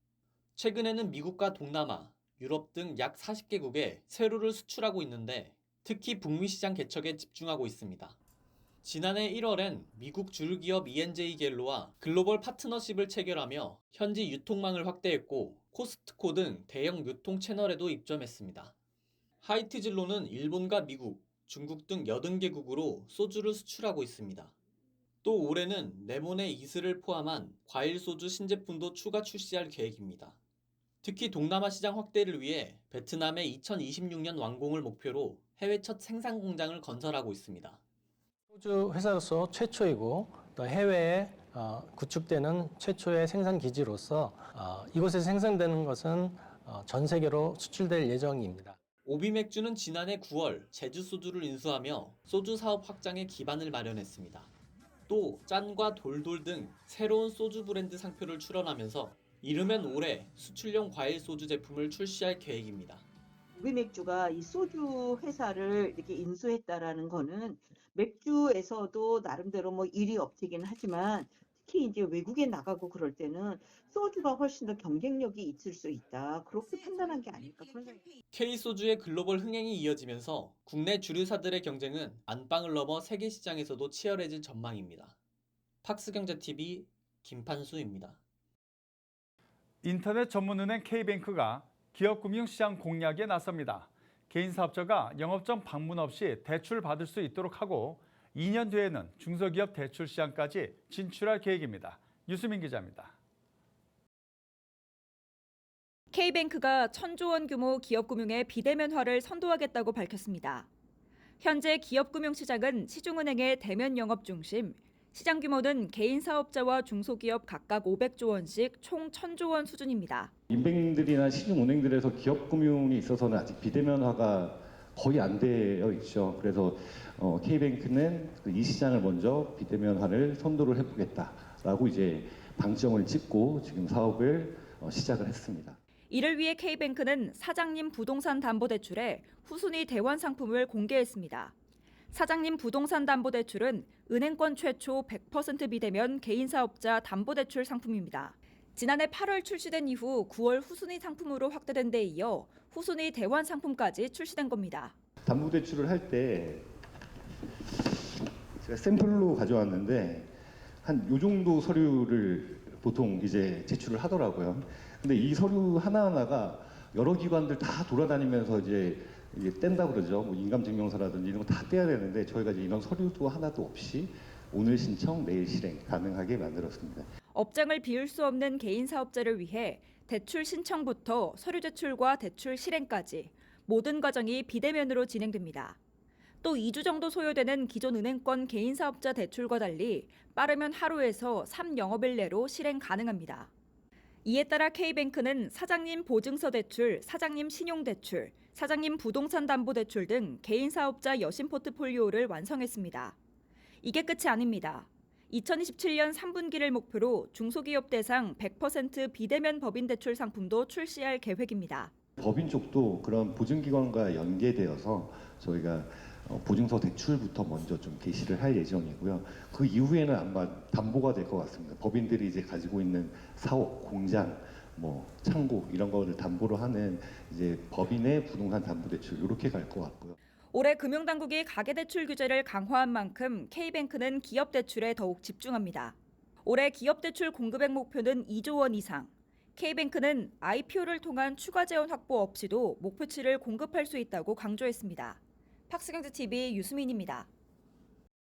최근에는 미국과 동남아, 유럽 등 약 40개국에 세로를 수출하고 있는데 특히 북미 시장 개척에 집중하고 있습니다. 지난해 1월엔 미국 주류기업 E&J 갤로와 글로벌 파트너십을 체결하며 현지 유통망을 확대했고 코스트코 등 대형 유통 채널에도 입점했습니다. 하이트진로는 일본과 미국, 중국 등 80개국으로 소주를 수출하고 있습니다. 또 올해는 레몬의 이슬을 포함한 과일 소주 신제품도 추가 출시할 계획입니다. 특히 동남아 시장 확대를 위해 베트남의 2026년 완공을 목표로 해외 첫 생산 공장을 건설하고 있습니다. 소주 회사로서 최초이고 또 해외에 어, 구축되는 최초의 생산 기지로서 어, 이곳에서 생산되는 것은 어, 전 세계로 수출될 예정입니다. 오비맥주는 지난해 9월 제주 소주를 인수하며 소주 사업 확장의 기반을 마련했습니다. 또 짠과 돌돌 등 새로운 소주 브랜드 상표를 출원하면서 이르면 올해 수출용 과일 소주 제품을 출시할 계획입니다. 우비맥주가 이 소주 회사를 이렇게 인수했다라는 거는 맥주에서도 나름대로 뭐 일이 업체긴 하지만 특히 이제 외국에 나가고 그럴 때는 소주가 훨씬 더 경쟁력이 있을 수 있다. 그렇게 판단한 게 아닐까 그런 생각이 K소주의 글로벌 흥행이 이어지면서 국내 주류사들의 경쟁은 안방을 넘어 세계 시장에서도 치열해질 전망입니다. 팍스경제TV 김판수입니다. 인터넷 전문은행 K뱅크가 기업금융시장 공략에 나섭니다. 개인 사업자가 영업점 방문 없이 대출 받을 수 있도록 하고 2년 뒤에는 중소기업 대출 시장까지 진출할 계획입니다. 유수민 기자입니다. K뱅크가 천조 원 규모 기업금융의 비대면화를 선도하겠다고 밝혔습니다. 현재 기업금융 시장은 시중은행의 대면 영업 중심, 시장 규모는 개인 사업자와 중소기업 각각 500조 원씩 총 1000조 원 수준입니다. 인뱅들이나 시중은행들에서 기업 금융에 있어서는 아직 비대면화가 거의 안 되어 있죠. 그래서 어, K뱅크는 그이 시장을 먼저 비대면화를 선도를 해보겠다라고 이제 방점을 찍고 지금 사업을 어, 시작을 했습니다. 이를 위해 K뱅크는 사장님 부동산 담보대출에 후순위 대환 상품을 공개했습니다. 사장님 부동산 담보대출은 은행권 최초 100% 비대면 개인 사업자 담보대출 상품입니다. 지난해 8월 출시된 이후 9월 후순위 상품으로 확대된 데 이어 후순위 대환 상품까지 출시된 겁니다. 담보대출을 할 때 제가 샘플로 가져왔는데 한 요 정도 서류를 보통 이제 제출을 하더라고요. 근데 이 서류 하나하나가 여러 기관들 다 돌아다니면서 이제 이게 뗀다 그러죠. 뭐 인감증명서라든지 이런 거 다 떼야 되는데 저희가 이제 이런 서류도 하나도 없이 오늘 신청 내일 실행 가능하게 만들었습니다. 업장을 비울 수 없는 개인 사업자를 위해 대출 신청부터 서류 제출과 대출 실행까지 모든 과정이 비대면으로 진행됩니다. 또 2주 정도 소요되는 기존 은행권 개인 사업자 대출과 달리 빠르면 하루에서 3영업일 내로 실행 가능합니다. 이에 따라 K뱅크는 사장님 보증서 대출, 사장님 신용 대출, 사장님 부동산 담보 대출 등 개인 사업자 여신 포트폴리오를 완성했습니다. 이게 끝이 아닙니다. 2027년 3분기를 목표로 중소기업 대상 100% 비대면 법인 대출 상품도 출시할 계획입니다. 법인 쪽도 그런 보증기관과 연계되어서 저희가 어, 보증서 대출부터 먼저 좀 개시를 할 예정이고요. 그 이후에는 아마 담보가 될 것 같습니다. 법인들이 이제 가지고 있는 사업, 공장, 뭐 창고 이런 거를 담보로 하는 이제 법인의 부동산 담보 대출 이렇게 갈 것 같고요. 올해 금융당국이 가계대출 규제를 강화한 만큼 K뱅크는 기업 대출에 더욱 집중합니다. 올해 기업 대출 공급액 목표는 2조 원 이상. K뱅크는 IPO를 통한 추가 재원 확보 없이도 목표치를 공급할 수 있다고 강조했습니다. 팍스경제TV 유수민입니다.